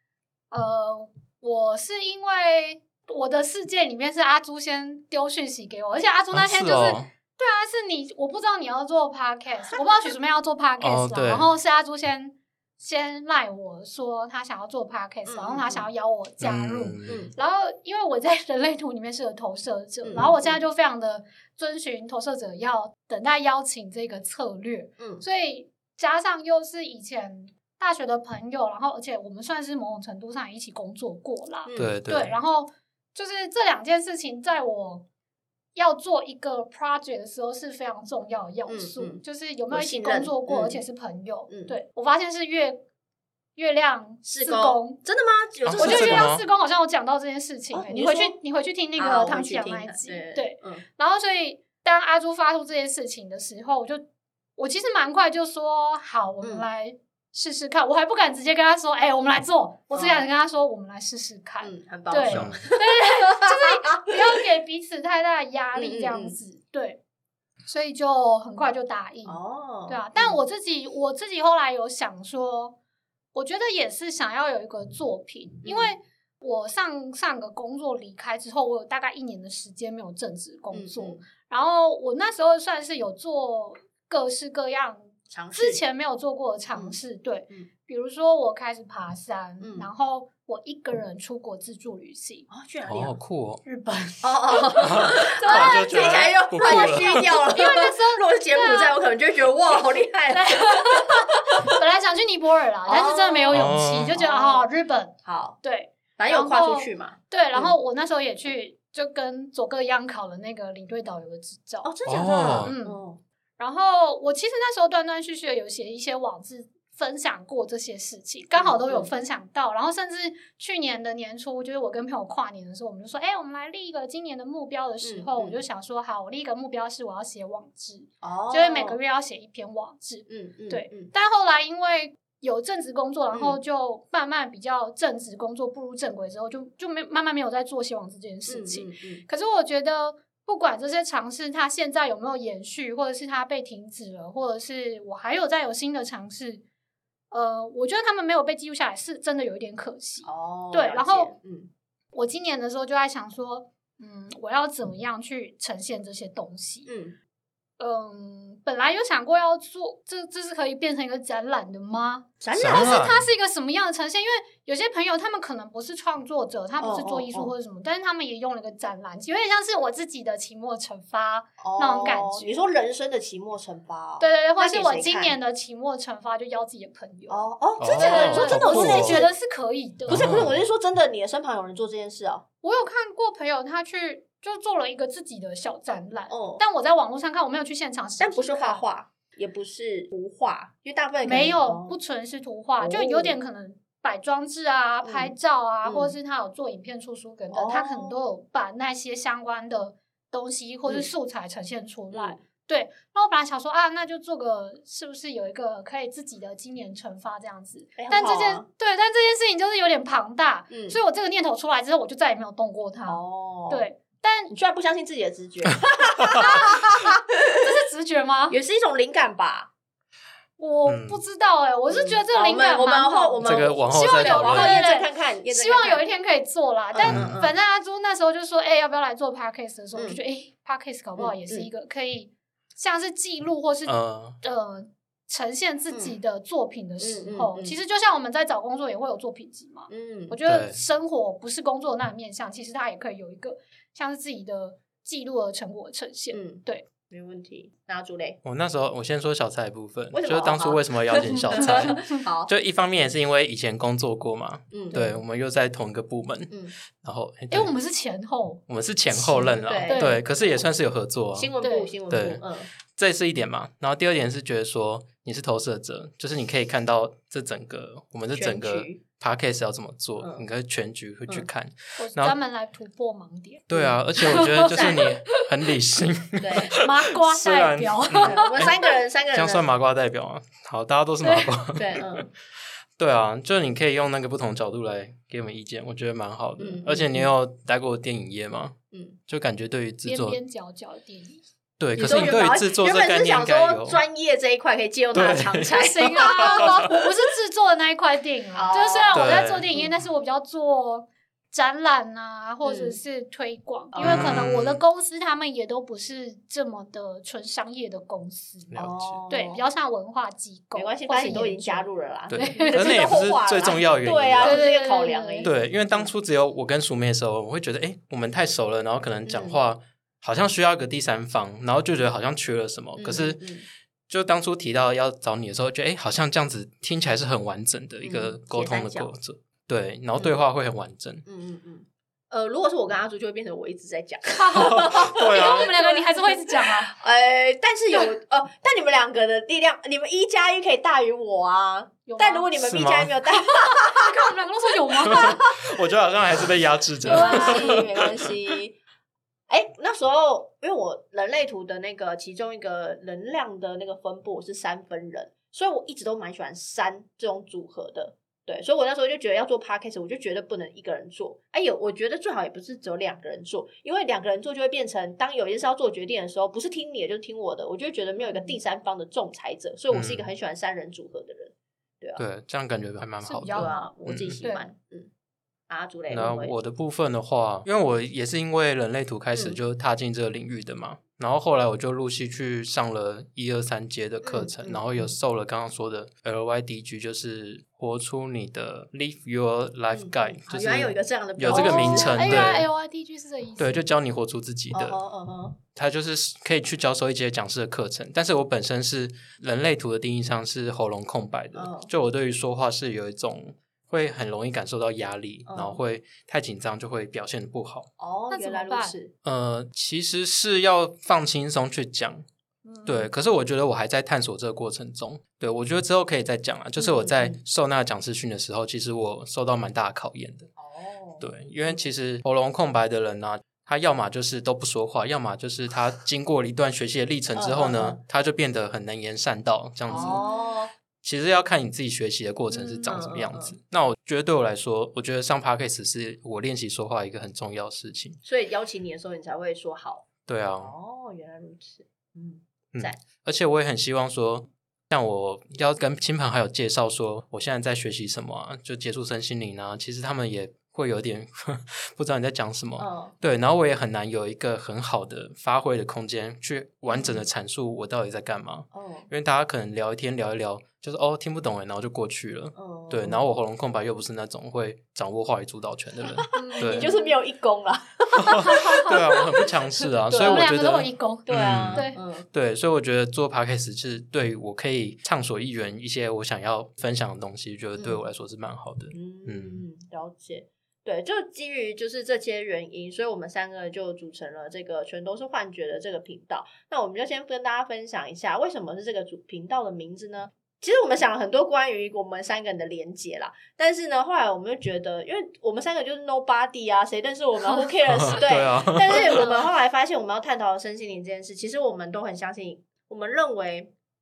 呃，我是因为我的世界里面是阿朱先丢讯息给我，而且阿朱那天就是。啊是哦对啊，是你，我不知道你要做 podcast，我不知道许淑 妹要做 podcast，、啊哦对然后是阿朱先先赖我说他想要做 podcast，、嗯然后他想要邀我加入，嗯嗯然后因为我在人类图里面是个投射者，嗯然后我现在就非常的遵循投射者要等待邀请这个策略，嗯所以加上又是以前大学的朋友，然后而且我们算是某种程度上也一起工作过啦，嗯对对，然后就是这两件事情，在我要做一个 project 的时候是非常重要的要素，嗯嗯就是有没有一起有信任工作过，嗯而且是朋友。嗯对我发现是月月亮是宫。真的吗？有啊这哦我个觉是这得月个吗亮四宫好像有讲到这件事情、哦欸你你回说去你回去听那啊个我唐会琪去讲听那一的集，对对，嗯然后所以当阿朱发出这件事情的时候，我就我其实蛮快就说好，我嗯们来试试看，我还不敢直接跟他说，哎、我们来做，我只敢跟他说，我们来试试看，哦嗯，很保对啊守。嗯 不要给彼此太大的压力，这嗯样子，对，所以就很快就答应，哦，对啊，但我自己我自己后来有想说，我觉得也是想要有一个作品，因为嗯我上上个工作离开之后，我有大概一年的时间没有正职工作，嗯嗯然后我那时候算是有做各式各样尝试之前没有做过的尝试，对，嗯比如说我开始爬山，嗯然后我一个人出国自助旅行， ！哦，去哪里哦，啊？好酷哦日本，哦哦， 突然 就听觉起来得又不酷快了，虚掉了。因为那时 如果是柬埔寨，我可能就觉得哇，好厉害。 候本来想去尼泊尔啦，但是真的没有勇哦气，就觉得哦哦，日本。好，对，反正有跨出去嘛。对，然后我那时候也去，就跟左哥一样考了那个领队导游的执照。哦，真的假的？哦嗯嗯哦，然后我其实那时候断断续续地有写一些网志分享过这些事情，刚嗯好都有分享到。然后甚至去年的年初，就是我跟朋友跨年的时候，我们就说：“哎、我们来立一个今年的目标。”的时候，嗯嗯我就想说：“好，我立一个目标是我要写网志，哦就是每个，月要写一篇网志。嗯嗯，对嗯，但后来因为有正职工作，然后嗯就慢慢比较正职工作步入正轨之后，就就没慢慢没有在做写网志这件事情。嗯嗯可是我觉得，不管这些尝试它现在有没有延续，或者是它被停止了，或者是我还有再有新的尝试，呃，我觉得他们没有被记录下来，是真的有一点可惜。嗯哦，对了解然后嗯我今年的时候就在想说，嗯，我要怎么样去呈现这些东西？嗯，嗯，本来有想过要做，这这是可以变成一个展览的吗？展览展但是览它是一个什么样的呈现？因为有些朋友他们可能不是创作者，他不是做艺哦哦术哦或者什么，但是他们也用了一个展览，有点像是我自己的期末惩罚，那种感哦觉你说人生的期末惩罚哦，对对对，或那是给我谁今看年的期末惩罚就邀自己的朋友。哦哦，真的对有对你对，说真的，好我酷自己哦觉觉得得是是可以的。不是不是，哦我是说真的，你的身旁有人做这件事哦，我有看过朋友他去就做了一个自己的小展览，哦，但我在网络上看，我没有去现场实体看，但不是画画，也不是图画，因为大部分可能没有哦，不纯是图画，哦就有点可能摆装置啊、拍照啊，嗯或者是他有做影片出书等哦等，他可能都有把那些相关的东西或是素材呈现出来。嗯对，那我本来想说啊，那就做个是不是有一个可以自己的今年惩罚这样子？哎很但这件、好啊对，但这件事情就是有点庞大，嗯所以我这个念头出来之后，我就再也没有动过它。哦，，对，但你居然不相信自己的直觉，这是直觉吗？也是一种灵感吧？嗯我嗯不知道哎、我是觉得这个灵感好我们蛮我们好后我们这个往后希望再有讨往后论。验证看看，验证希望看看有一天可以做啦嗯。但嗯嗯反正阿朱那时候就说：“哎、要不要来做 podcast 的时候，我嗯就觉得哎、podcast 搞不好嗯也是一个可以像是记录或是、嗯，呃呈现自己的作品的时嗯候。嗯嗯嗯其实就像我们在找工作也会有作品集嘛。嗯我觉得对生活不是工作的那个面向，其实它也可以有一个像是自己的记录的成果的呈现。嗯对，没问题。然后朱雷，我那时候我先说小蔡的部分，为什就么是当初为什么邀请小蔡， 好，就一方面也是因为以前工作过嘛，嗯对，我们又在同一个部门，嗯，然后哎因对为我们是前后，我们是前后任啦，对对，可是也算是有合作啊，新闻部对新闻对部，嗯这是一点嘛。然后第二点是觉得说你是投射者，就是你可以看到这整个我们这整全个局 podcast 要怎么做，嗯你可以全局会去嗯看。我然后专门来突破盲点，对啊，而且我觉 得就是你很理性， 对。麻瓜 虽然代表。 对啊我们三个人，三个这人样的算麻瓜代表啊。好，大家都是麻瓜。对，嗯对啊，就是你可以用那个不同角度来给我们意见，我觉得蛮好的。嗯而且你有待过电影业吗？嗯。就感觉对于制边作，边角角的电影， 对，你可说是原你对本于制作原这本概是念想应该说有。专业这一块可以借用他的对 长才不，行啊，我不是制作的那一块电影啊，哦就是虽然我在做对电影业，嗯但是我比较做展览啊，或者是推广，嗯因为可能我的公司他们也都不是这么的纯商业的公司，了解哦对，比较像文化机构，没关系，或反是正你都已经研究加，入了啦。对这可是那也都不后是话啦最重要的原因对啊，吧这是一个对考对量而对已。对，因为当初只有我跟淑妹的时候，我会觉得，哎、我们太熟了，然后可能讲话好像需要一个第三方，然后就觉得好像缺了什么。嗯可是嗯嗯，就当初提到要找你的时候，觉得哎、诶好像这样子听起来是很完整的一个嗯沟通的铁三角过程，对，然后对话会很完整。 嗯嗯嗯。呃，如果是我跟阿朱，就会变成我一直在讲。 对因为 啊我，们两个你还是会一直讲啊，呃，但是 有呃，但你们两个的力量，你们一加一可以大于我啊。有吗但如果你们是 B 吗加一没有大，你看我们两个都说有吗？我觉得好像还是被压制没关着。系，没关系。哎，那时候因为我人类图的那个其中一个能量的那个分布是三分人，所以我一直都蛮喜欢三这种组合的。对，所以我那时候就觉得要做 podcast，我就觉得不能一个人做。哎，有，我觉得最好也不是只有两个人做，因为两个人做就会变成，当有一些事要做决定的时候，不是听你的就是听我的，我就会觉得没有一个第三方的仲裁者，所以我是一个很喜欢三人组合的人。对，这样感觉还蛮是好比的较。对啊，我自己喜嗯欢。嗯，啊，竹磊，然后会不会我的部分的话，因为我也是因为人类图开始嗯就踏进这个领域的嘛，然后后来我就陆续去上了一二三阶的课程，嗯嗯然后有受了刚刚说的 LYDG，就是活出你的 Live Your Life Guide，、嗯嗯就好是原来有一个这样的有这个名称，哦哎原来对 L Y D G 是这意思，对，就教你活出自己的。嗯哼嗯哼它就是可以去教授一节讲师的课程，但是我本身是人类图的定义上是喉咙空白的哦就我对于说话是有一种会很容易感受到压力，嗯然后会太紧张就会表现的不好。哦那，原怎来么如办此。呃，其实是要放轻松去讲，嗯对。可是我觉得我还在探索这个过程中，对我觉得之后可以再讲啊。就是嗯我在嗯嗯受那个讲师训的时候，其实我受到蛮大的考验的。哦，对，因为其实喉咙空白的人呢、他要么就是都不说话，要么就 是他经过了一段学习的历程之后嗯嗯呢，他就变得很能言善道这样子。哦，嗯其实要看你自己学习的过程是长什么样子。那我觉得对我来说，我觉得上 podcast 是我练习说话一个很重要的事情。所以邀请你的时候，你才会说好。对啊，哦，原来如此。嗯，而且我也很希望说，像我要跟亲朋好友介绍说，我现在在学习什么、啊，就接触身心灵啊，其实他们也会有点 不知道你在讲什么。哦嗯，对，然后我也很难有一个很好的发挥的空间，去完嗯整的阐述我到底在干嘛。哦，因为大家可能聊一天聊一聊，就是哦听不懂哎，然后就过去了。嗯，对，哦然后我喉咙空白又不是那种会掌握话语主导权 的人，对你就是没有一公啦。对啊，我很不强势 啊，所以我我们两觉个都有一得，公，对啊，嗯对嗯，对，所以我觉得做 podcast 是对我可以畅所欲言一些我想要分享的东西，觉得对我来说是蛮 好的。嗯，了解。对，就基于就是这些原因，所以我们三个就组成了这个全都是幻觉的这个频道。那我们就先跟大家分享一下，为什么是这个主频道的名字呢？其实我们想了很多关于我们三个人的连接啦，但是呢，后来我们就觉得，因为我们三个就是 nobody 啊，谁认识我们？Who cares？对对啊， 但是我们后来发现，我们要探讨的身心灵这件事，其实我们都很相信，我们认为